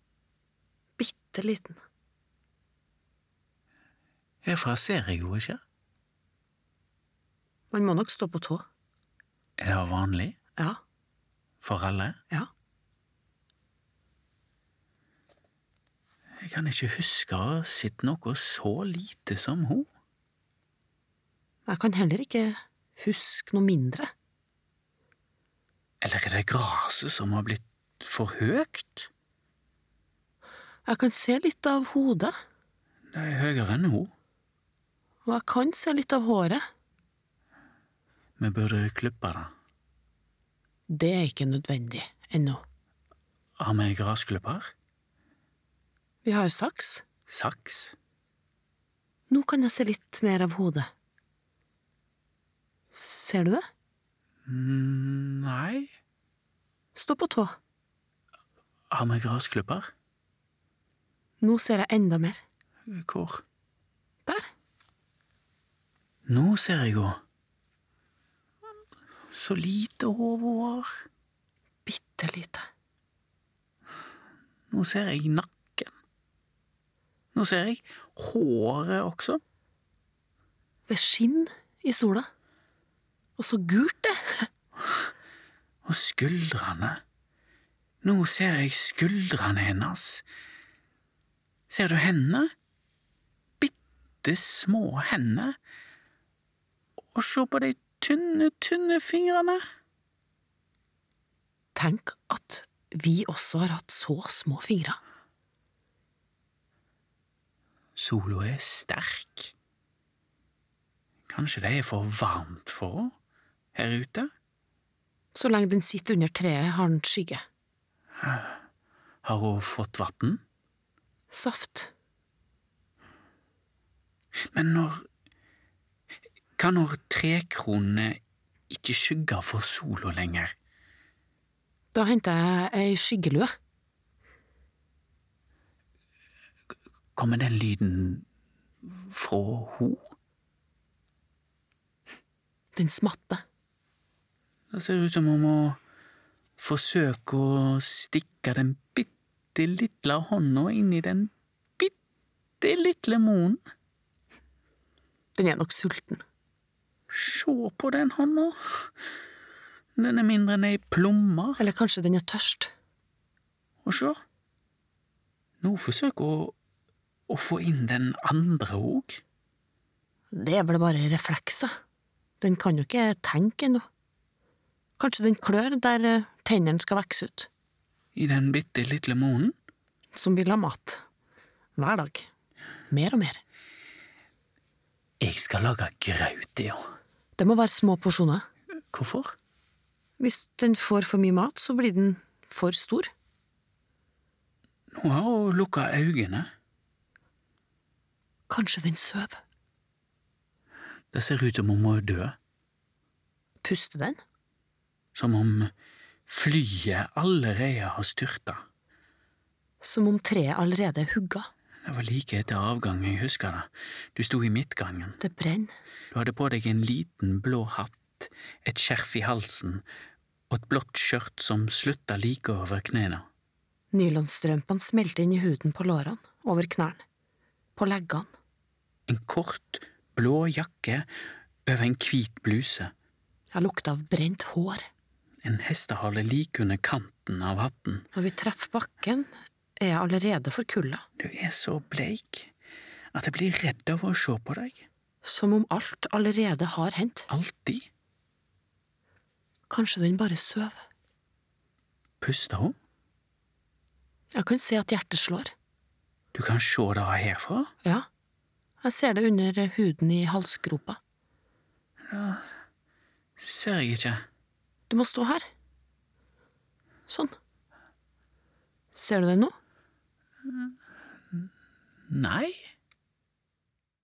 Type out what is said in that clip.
Bitte liten. Herfra ser jeg henne ikke. Man må nok stå på tå. Er det vanlig Ja. for alle? Ja. Jeg kan ikke huske å ha sett noe så lite som hun. Jeg kan heller ikke huske noe mindre. Eller er det gresset som har blitt for høyt? Jeg kan se litt av hodet, Det er høyere enn hun. og jeg kan se litt av håret. Vi burde klippe det. Det er ikke nødvendig ennå. Har vi gressklipper? Vi har saks. Saks? Nå kan jeg se litt mer av hodet. Ser du det? Mm, nei. Stå på tå. Har vi gressklipper? Nå ser jeg enda mer. Hvor? Der. Nå ser jeg henne. Så lite hode hun har. Bitte lite. Nå ser jeg nakken. Nå ser jeg håret også. Det skinner i sola. Og så gult det! Og skuldrene. Nå ser jeg skuldrene hennes. Ser du hendene? Bitte små hender. Og se på de tynne, tynne fingrene. Tenk at vi også har hatt så små fingre. Sola er sterk. Kanskje det er for varmt for henne her ute? Så lenge den sitter under treet, har den skygge. Har hun fått vann? Saft. Men når Kan når trekronene ikke skygge for sola lenger? Da henter jeg ei skyggelue. Kommer den lyden fra ho? Den smatter. Det ser ut som hun må forsøke å stikke den bitte lille hånda inn i den bitte lille munnen. Den er nok sulten. Se på den hånda. Den er mindre enn ei plomme. Eller kanskje den er tørst. Og se. Nå forsøker hun å få inn den andre òg. Det er vel bare reflekser. Den kan jo ikke tenke ennå. Kanskje den klør der eh, tennene skal vokse ut. I den bitte lille munnen. Som vil ha mat. Hver dag. Mer og mer. Jeg skal lage graut i henne. Det må være små porsjoner. Hvorfor? Hvis den får for mye mat, så blir den for stor. Nå har hun lukka øynene. Kanskje den sover. Det ser ut som om hun er død. Puster den? Som om flyet allerede har styrta. Som om treet allerede er hugga. Det var like etter avgang, jeg husker det. Du sto i midtgangen. Det brenner. Du hadde på deg en liten blå hatt, et skjerf i halsen og et blått skjørt som slutta like over knærne. Nylonstrømpene smelter inn i huden på lårene, over knærne. På leggene. En kort, blå jakke over en hvit bluse, Jeg lukter av brent hår. en hestehale like under kanten av hatten. Når vi treffer bakken, er jeg allerede forkulla. Du er så bleik at jeg blir redd av å se på deg. Som om alt allerede har hendt. Alltid. Kanskje den bare sover. Puster hun? Jeg kan se at hjertet slår. Du kan se det herfra. Ja. Jeg ser det under huden i halsgropa. Ser jeg ikke. Du må stå her. Sånn. Ser du det nå? Nei.